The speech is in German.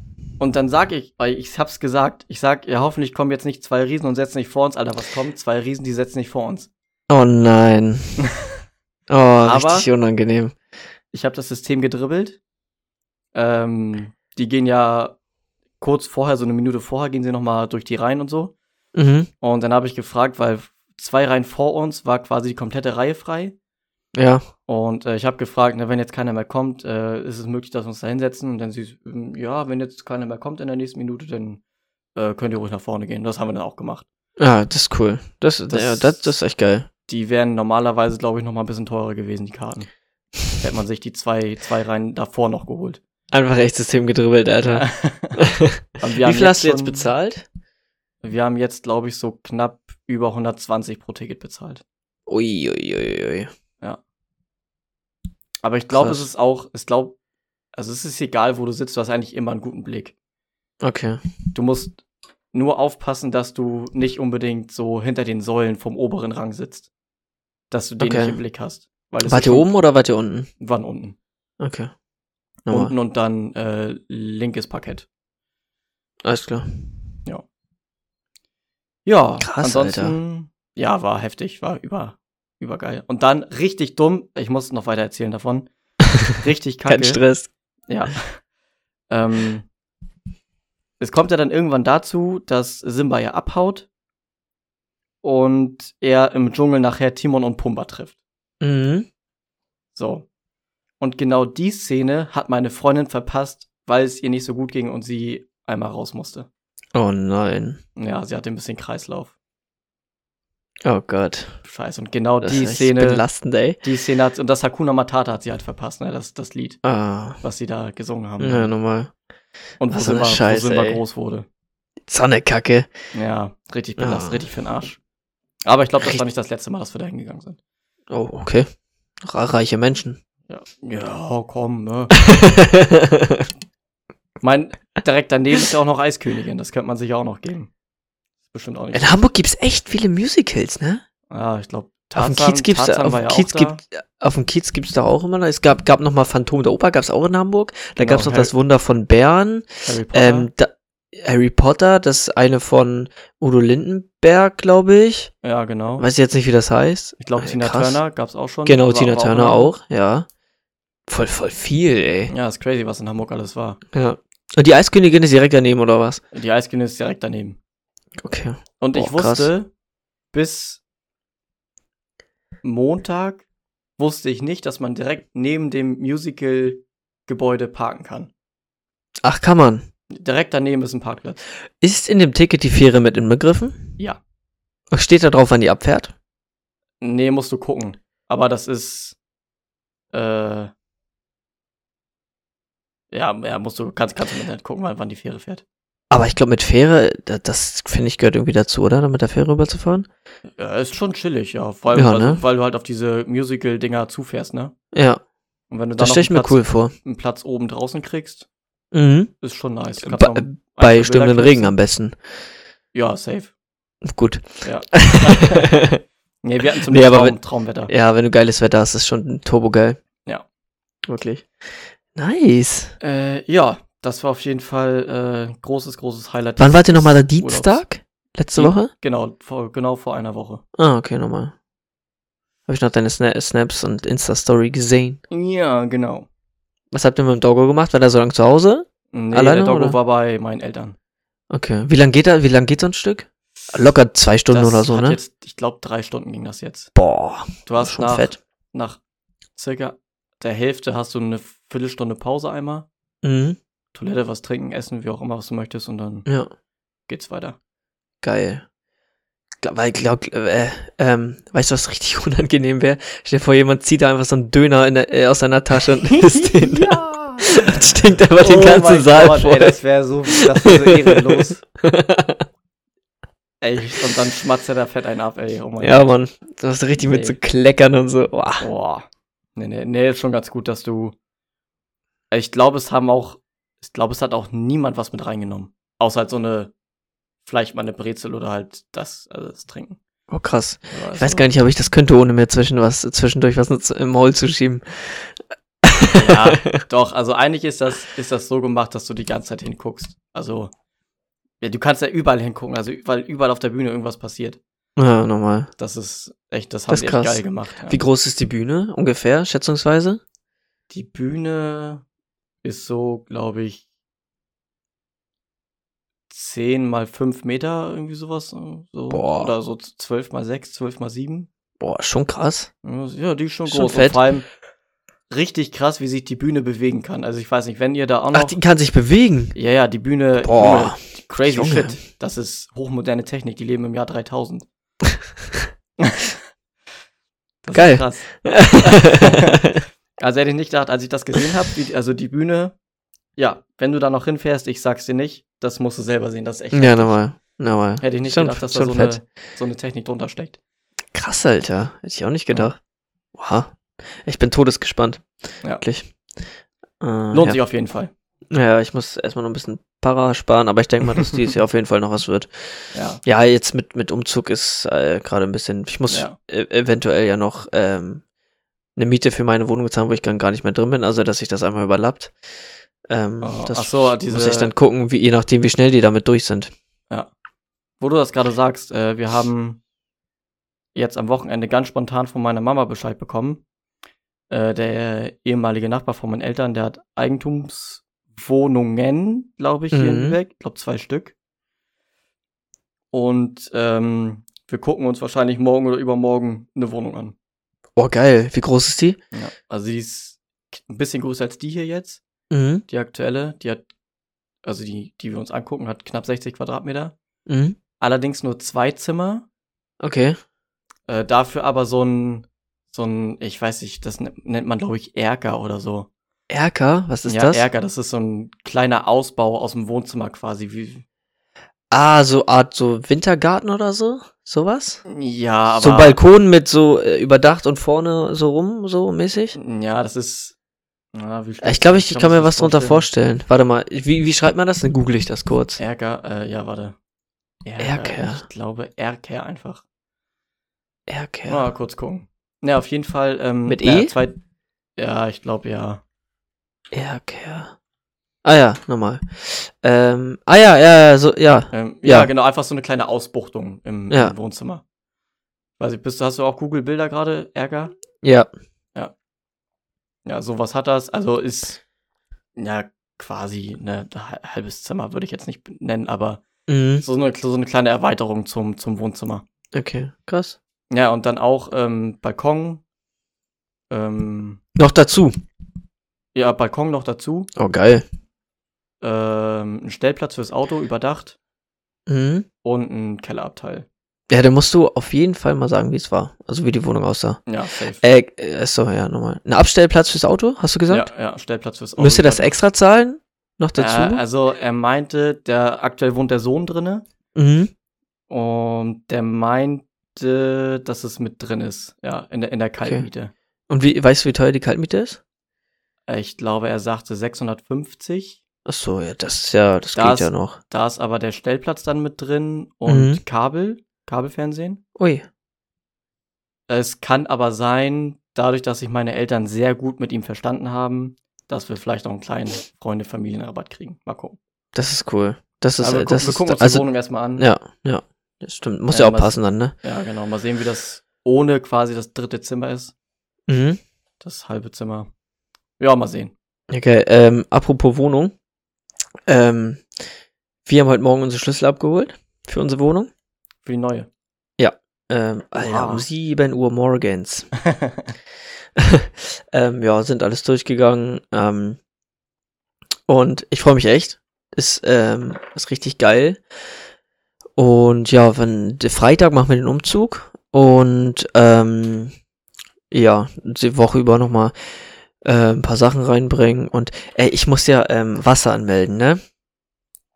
Und dann sag ich, weil ich hab's gesagt, ich sag, ja, hoffentlich kommen jetzt nicht zwei Riesen und setzen nicht vor uns. Alter, was kommt? Zwei Riesen, die setzen nicht vor uns. Oh nein. Oh, richtig unangenehm. Ich habe das System gedribbelt. Ähm, die gehen ja kurz vorher, so eine Minute vorher, gehen sie nochmal durch die Reihen und so. Mhm. Und dann habe ich gefragt, weil zwei Reihen vor uns war quasi die komplette Reihe frei. Ja. Und äh, ich habe gefragt, na, wenn jetzt keiner mehr kommt, äh, ist es möglich, dass wir uns da hinsetzen? Und dann sie, so, "Mm, ja, wenn jetzt keiner mehr kommt in der nächsten Minute, dann äh, könnt ihr ruhig nach vorne gehen. Das haben wir dann auch gemacht. Ja, das ist cool. Das, das, Das- ja, das, das ist echt geil. Die wären normalerweise, glaube ich, noch mal ein bisschen teurer gewesen, die Karten. Hätte man sich die zwei, zwei Reihen davor noch geholt. Einfach echt System gedribbelt, Alter. Und wir Wie haben viel hast du jetzt schon- bezahlt? Wir haben jetzt, glaube ich, so knapp über 120 pro Ticket bezahlt. Ui, ui, ui, ui. Aber ich glaube, Krass. es ist auch, ich glaube, also es ist egal, wo du sitzt, du hast eigentlich immer einen guten Blick. Okay. Du musst nur aufpassen, dass du nicht unbedingt so hinter den Säulen vom oberen Rang sitzt. Dass du den Okay. nicht im Blick hast. Weil es Wart ist ihr schon- oben oder wart ihr unten? Wann unten? Okay. Nochmal. Unten und dann äh, linkes Parkett. Alles klar. Ja, Krass, ansonsten, ja, war heftig, war über, übergeil. Und dann richtig dumm, ich muss noch weiter erzählen davon. Richtig kacke. Kein Stress. Ja. ähm, es kommt ja dann irgendwann dazu, dass Simba ja abhaut und er im Dschungel nachher Timon und Pumba trifft. Mhm. So. Und genau die Szene hat meine Freundin verpasst, weil es ihr nicht so gut ging und sie einmal raus musste. Oh nein. Ja, sie hatte ein bisschen Kreislauf. Oh Gott. Scheiße. Und genau Das die ist echt Szene, belastend, ey. die Szene hat, und das Hakuna Matata hat sie halt verpasst, ne? Das, das Lied, Ah. was sie da gesungen haben. Ja, normal. und wo was für eine Simba, Scheiße, wo Simba ey. groß wurde. So eine Kacke. Ja, richtig belastet, Ah. richtig für den Arsch. Aber ich glaube, das Richtig- war nicht das letzte Mal, dass wir da hingegangen sind. Oh, okay. Ra- Reiche Menschen. Ja, ja komm, ne. mein, direkt daneben ist ja auch noch Eiskönigin, das könnte man sich ja auch noch geben. Bestimmt auch nicht. In Hamburg gibt's echt viele Musicals, ne? Ja, ich glaube, Auf dem Kiez gibt's da, auf dem Kiez gibt, auf dem Kiez gibt's da auch immer noch. Es gab, gab noch mal Phantom der Oper, gab's auch in Hamburg. Da Genau, gab's noch Harry- das Wunder von Bern. Harry Potter. Ähm, da, Harry Potter, das ist eine von Udo Lindenberg, glaube ich. ja, genau. Weiß ich jetzt nicht, wie das heißt. Ich glaube, Äh, Tina krass. Turner gab's auch schon. Genau, War- Tina war Turner in Hamburg. auch, ja. Voll, voll viel, ey. Ja, ist crazy, was in Hamburg alles war. Ja. Und die Eiskönigin ist direkt daneben, oder was? Die Eiskönigin ist direkt daneben. Okay. Und ich Boah, krass. wusste, bis Montag wusste ich nicht, dass man direkt neben dem Musical-Gebäude parken kann. Ach, kann man. Direkt daneben ist ein Parkplatz. Ist in dem Ticket die Fähre mit inbegriffen? Ja. Steht da drauf, wann die abfährt? Nee, musst du gucken. Aber das ist. Äh, Ja, ja, musst du, kannst, kannst du im Internet gucken, wann wann die Fähre fährt. Aber ich glaube, mit Fähre, da- das finde ich gehört irgendwie dazu, oder? Da mit der Fähre rüberzufahren? Ja, ist schon chillig, ja. Vor allem, Ja, weil, ne? weil du halt auf diese Musical-Dinger zufährst, ne? Ja, Und wenn du dann das noch stelle ich einen mir Platz, cool vor. einen Platz oben draußen kriegst, Mhm. ist schon nice. Du kannst äh, Bei, noch ein, bei zwei Bilder stürmenden knipsen. Regen am besten. Ja, safe. Gut. Ja. nee, wir hatten zum Nee, aber Traum, wenn- Traumwetter. ja, wenn du geiles Wetter hast, ist schon turbogeil. Ja. Wirklich. Nice. Äh, ja, das war auf jeden Fall äh, großes, großes Highlight. Wann wart ihr des nochmal da? Urlaubs. Dienstag? Letzte Die- Woche? Genau, vor, genau vor einer Woche. Ah, okay, nochmal. Habe ich noch deine Sna Snaps und Insta-Story gesehen. Ja, genau. Was habt ihr mit dem Doggo gemacht? War der so lang zu Hause? Nee, Alleine, der Doggo oder? war bei meinen Eltern. Okay. Wie lang geht da, wie lang geht so ein Stück? Locker zwei Stunden das oder so, hat ne? Jetzt, ich glaube, drei Stunden ging das jetzt. Boah, Du hast schon nach, fett. nach circa der Hälfte hast du eine Viertelstunde Pause einmal. Mhm. Toilette, was trinken, essen, wie auch immer, was du möchtest, und dann Ja. geht's weiter. Geil. Gla- Weil, glaub, äh, ähm, weißt du, was richtig unangenehm wäre? Stell dir vor, jemand zieht da einfach so einen Döner in der, äh, aus seiner Tasche und isst den. ja! Und stinkt einfach den ganzen Saal voll. Oh ey, das wäre so, das wäre so ehrenlos. ey, und dann schmatzt er da fett einen ab, ey. Oh mein ja, Mann. Du hast richtig mit Nee. so Kleckern und so. Boah. Boah. Nee, nee, nee, ist schon ganz gut, dass du. äh, Ich glaube, es haben auch. Ich glaube, es hat auch niemand was mit reingenommen. Außer halt so eine. Vielleicht mal eine Brezel oder halt das, also das Trinken. Oh, krass. Aber Ich weiß gar nicht, ob ich das könnte, ohne mir zwischen was, zwischendurch was ins- im Maul zu schieben. Ja, doch. Also eigentlich ist das, ist das so gemacht, dass du die ganze Zeit hinguckst. Also. Ja, du kannst ja überall hingucken, also weil überall auf der Bühne irgendwas passiert. Ja, nochmal. Das ist echt, das haben Das sie ist echt krass. geil gemacht. Ja. Wie groß ist die Bühne ungefähr, schätzungsweise? Die Bühne ist so, glaube ich, 10 mal 5 Meter, irgendwie sowas. äh, So. Boah. Oder so 12 mal 6, 12 mal 7. Boah, schon krass. Ja, die ist schon Schon groß. fett. Und vor allem richtig krass, wie sich die Bühne bewegen kann. Also ich weiß nicht, wenn ihr da auch noch. Ach, die kann sich bewegen. ja, ja, die Bühne. Boah. Junge, die crazy Junge. shit. Das ist hochmoderne Technik. Die leben im Jahr 3000. Das Geil. krass. Also hätte ich nicht gedacht, als ich das gesehen habe, also die Bühne, ja, wenn du da noch hinfährst, ich sag's dir nicht, das musst du selber sehen, das ist echt. ja, nochmal. Nochmal. Hätte ich nicht schon- gedacht, dass da schon so eine, fett. so eine Technik drunter steckt. Krass, Alter. Hätte ich auch nicht gedacht. Oha. Ich bin todesgespannt. Ja. Wirklich. Äh, Lohnt ja. sich auf jeden Fall. ja, ich muss erstmal noch ein bisschen Para sparen, aber ich denke mal, dass dieses Jahr auf jeden Fall noch was wird. Ja. Ja, jetzt mit, mit Umzug ist äh, gerade ein bisschen. Ich muss Ja. e- eventuell ja noch ähm, eine Miete für meine Wohnung zahlen, wo ich dann gar nicht mehr drin bin, also dass sich das einmal überlappt. Ähm, Oh, das ach so, diese- muss ich dann gucken, wie, je nachdem, wie schnell die damit durch sind. Wo du das gerade sagst, äh, wir haben jetzt am Wochenende ganz spontan von meiner Mama Bescheid bekommen. Äh, der ehemalige Nachbar von meinen Eltern, der hat Eigentumswohnungen, glaube ich, hier Mhm. in Lübeck. Ich glaube, zwei Stück. Und ähm, wir gucken uns wahrscheinlich morgen oder übermorgen eine Wohnung an. Oh, geil. Wie groß ist die? Ja. Also die ist ein bisschen größer als die hier jetzt, Mhm. die aktuelle. Die hat, also die, die wir uns angucken, hat knapp 60 Quadratmeter. Mhm. Allerdings nur zwei Zimmer. Okay. Äh, dafür aber so ein, so ein, ich weiß nicht, das nen- nennt man, glaube ich, Erker oder so. Erker, was ist ja, das? Erker, das ist so ein kleiner Ausbau aus dem Wohnzimmer quasi. Wie, Ah, so Art so Wintergarten oder so? Sowas? ja, aber. so ein Balkon mit so äh, überdacht und vorne so rum, so mäßig? Ja, das ist. Ja, wie Ich glaube, ich, ich kann mir das was drunter vorstellen. Warte mal, wie, wie schreibt man das? Dann google ich das kurz. Erker, äh, ja, warte. Erker. Ich glaube, Erker einfach. Erker. Mal kurz gucken. Ja, auf jeden Fall. Ähm, Mit ja, E? Zwei, ja, ich glaube, ja. Erker. Ah ja, nochmal. Ähm, ah ja, ja, ja, so, ja. Ähm, Ja. ja. genau, einfach so eine kleine Ausbuchtung im, Ja. im Wohnzimmer. Weiß ich, bist du, hast du auch Google-Bilder gerade, Erker? Ja. Ja, sowas hat das. Also ist ja quasi ne, ein halbes Zimmer, würde ich jetzt nicht nennen, aber Mhm. so eine, so eine kleine Erweiterung zum, zum Wohnzimmer. Okay, krass. Ja, und dann auch ähm, Balkon. Ähm, Noch dazu. ja, Balkon noch dazu. Oh, geil. Ähm, ein Stellplatz fürs Auto überdacht Mhm. und ein Kellerabteil. Ja, da musst du auf jeden Fall mal sagen, wie es war. Also wie die Wohnung aussah. Ja, safe. Äh, äh, so, ja, nochmal. Ein Abstellplatz fürs Auto, hast du gesagt? ja, ja, Stellplatz fürs Müsst ihr das extra zahlen? Noch dazu? Äh, also er meinte, der aktuell wohnt der Sohn drinne mhm. und der meinte, dass es mit drin ist, ja, in der, in der Kaltmiete. Und wie, weißt du, wie teuer die Kaltmiete ist? Äh, Ich glaube, er sagte 650. Ach so, ja, das ist ja, das, Das- geht ja noch. Da ist aber der Stellplatz dann mit drin und Mhm. Kabel, Kabelfernsehen. Ui. Es kann aber sein, dadurch, dass sich meine Eltern sehr gut mit ihm verstanden haben, dass wir vielleicht noch einen kleinen Freunde-Familienrabatt kriegen. Mal gucken. Das ist cool. Das ist, Aber wir, äh, das gucken, wir gucken ist, uns die also, Wohnung erstmal an. ja, ja. Das stimmt. Muss Ja, ja auch was- passen dann, ne? ja, genau. Mal sehen, wie das ohne quasi das dritte Zimmer ist. Mhm. Das halbe Zimmer. Ja, mal sehen. Okay, ähm, apropos Wohnung. Ähm, wir haben heute Morgen unsere Schlüssel abgeholt für unsere Wohnung. Für die neue. Ähm, Alter, Oha. um 7 Uhr morgens. ähm, ja, sind alles durchgegangen. Ähm, und ich freue mich echt. Ist, ähm, ist richtig geil. Und ja, wenn der Freitag machen wir den Umzug. Und ähm, ja, die Woche über nochmal äh, ein paar Sachen reinbringen. Und ey, ich muss ja ähm, Wasser anmelden, ne?